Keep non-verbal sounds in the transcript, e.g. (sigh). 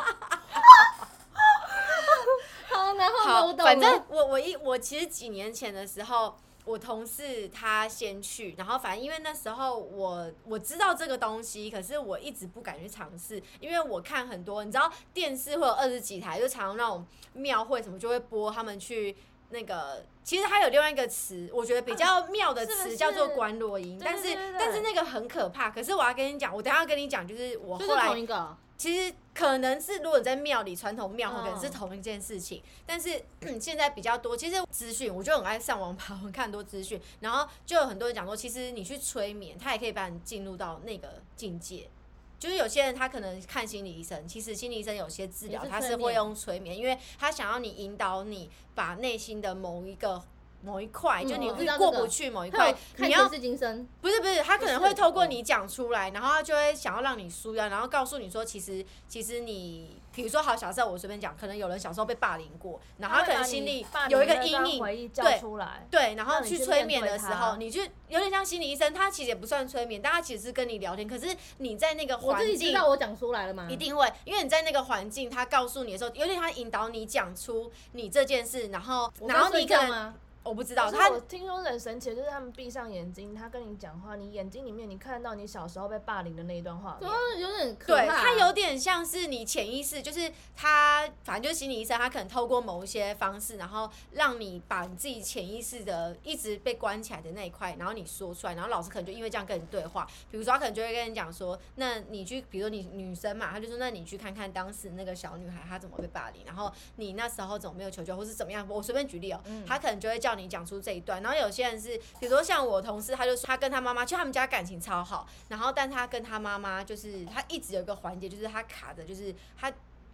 好。然后呢好我，懂了反正我我一我其实几年前的时候，我同事他先去，然后反正因为那时候我我知道这个东西，可是我一直不敢去尝试，因为我看很多，你知道电视会有二十几台，就常常那种庙会什么就会播他们去。那个其实它有另外一个词，我觉得比较妙的是不词是叫做关落音，对但是对对对但是那个很可怕。可是我要跟你讲，我等一下要跟你讲，就是我就后是来同一个，其实可能是如果在庙里传统庙，嗯可能是同一件事情，但是 (clears throat) 现在比较多。其实资讯，我就很爱上网爬文看很多资讯，然后就有很多人讲说，其实你去催眠，它也可以把你进入到那个境界。就是有些人他可能看心理医生，其实心理医生有些治疗也是他是催眠会用催眠，因为他想要你引导你把内心的某一个某一块，嗯就你我知道过这个不去某一还块有，看你要前世今生，不是不是，他可能不是会透过你讲出来，然后他就会想要让你输掉，然后告诉你说，其实其实你，比如说好，小时候我随便讲，可能有人小时候被霸凌过， (laughs) 然后他可能心里有一个阴影，回忆叫对出来，对，然后让你去去催眠面对的时它候，你就有点像心理医生，他其实也不算催眠，但他其实是跟你聊天，可是你在那个我环自己知境。道我讲出来了吗？一定会，因为你在那个环境，他告诉你的时候，有点他引导你讲出你这件事，然后我然刚后睡你可觉能吗？我不知但道是他我听说很神奇的，就是他们闭上眼睛，他跟你讲话，你眼睛里面你看到你小时候被霸凌的那一段画怎面么。有点可对，怕啊？它有点像是你潜意识，就是他反正就是心理医生，他可能透过某一些方式，然后让你把你自己潜意识的一直被关起来的那一块，然后你说出来，然后老师可能就因为这样跟你对话，比如说他可能就会跟你讲说，那你去，比如说你女生嘛，他就说那你去看看当时那个小女孩她怎么被霸凌，然后你那时候怎么没有求救，或是怎么样，我随便举例哦、嗯他可能就会叫你讲出这一段。然后有些人是，比如说像我同事，他就说他跟他妈妈，就他们家感情超好，然后但他跟他妈妈就是他一直有一个环节，就是他卡着，就是他。